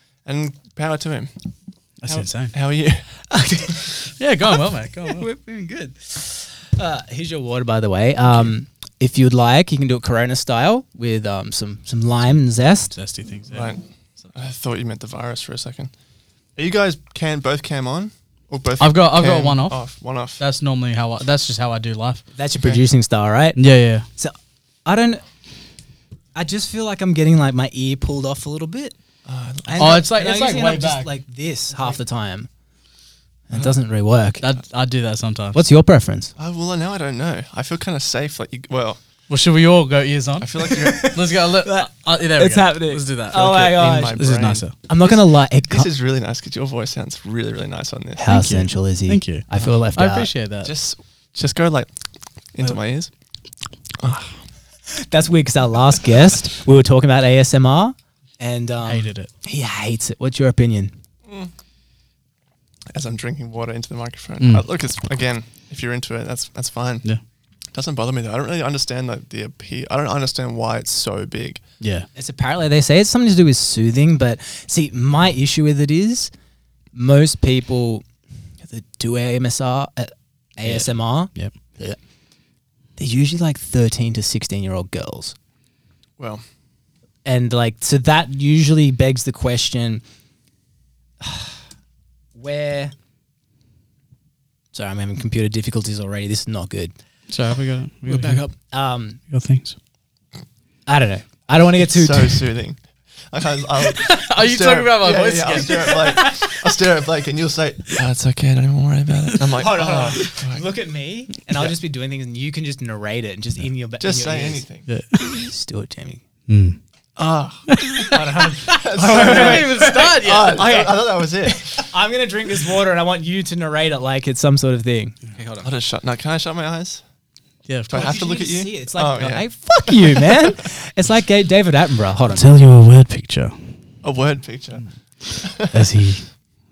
and power to him. That's How- insane. How are you? Yeah, going well, mate. Going well. We're doing good. Uh, here's your water, by the way. Um, if you'd like, you can do it Corona style with um, some some lime and zest. Zesty things. Yeah. Right. I thought you meant the virus for a second. Are you guys can both cam on or both? I've got- I've got cam one off. One off. That's normally how. I, that's Mm. just how I do life. That's your producing style, right? Yeah, yeah. So I don't. I just feel like I'm getting like my ear pulled off a little bit. And Oh, I- it's like- and I it's like usually end way up just back. like this half the time. It doesn't really work. That I do that sometimes. What's your preference? Oh, well, now I don't know. I feel kind of safe. Like you, well, Well, should we all go ears on? I feel like you're Let's go. Let, That- uh, there we it's go. happening. Let's do that. Oh my in gosh. my This is brain. nicer. I'm not gonna lie. It This cut- is really nice because your voice sounds really, really nice on this. how Thank you. essential is he? Thank you. I feel left I out. appreciate that. Just, just go like into my ears. That's weird because our last guest, we were talking about ASMR, and um, hated it. he hates it. What's your opinion? as I'm drinking water into the microphone. Mm. Uh, look, it's again, if you're into it, that's that's fine. Yeah. Doesn't bother me though. I don't really understand like the appeal. I don't understand why it's so big. Yeah. It's apparently they say it's something to do with soothing, but see, my issue with it is most people that do AMSR, uh, ASMR, Yep. they're usually like thirteen to sixteen year old girls, Well, and like so that usually begs the question, where. Sorry, I'm having computer difficulties already. This is not good. So have we got? We got, back up. Um, we got things. I don't know. I don't want to get too. so soothing. Like I, I, Are you talking about my yeah, voice Yeah, I'll again? stare at Blake. I'll stare at Blake, and you'll say, oh, "It's okay. Don't even worry about it." I'm like, Hold on, "Oh, hold fuck." Look at me, and I'll just be doing things, and you can just narrate it and just in your ba- Just in your say ears. anything. Yeah. Just do it, Jamie. Mm. Ah, We haven't even started ah, yet. I, I thought that was it. I'm gonna drink this water, and I want you to narrate it like it's some sort of thing. Oh, I'll just shut. No, can I shut my eyes? Yeah. Of Do I course. have to look at you? See it. It's like, oh, yeah. hey, fuck you, man. it's like Ga- David Attenborough. Hold on. Tell you a word picture a word picture. Mm. as he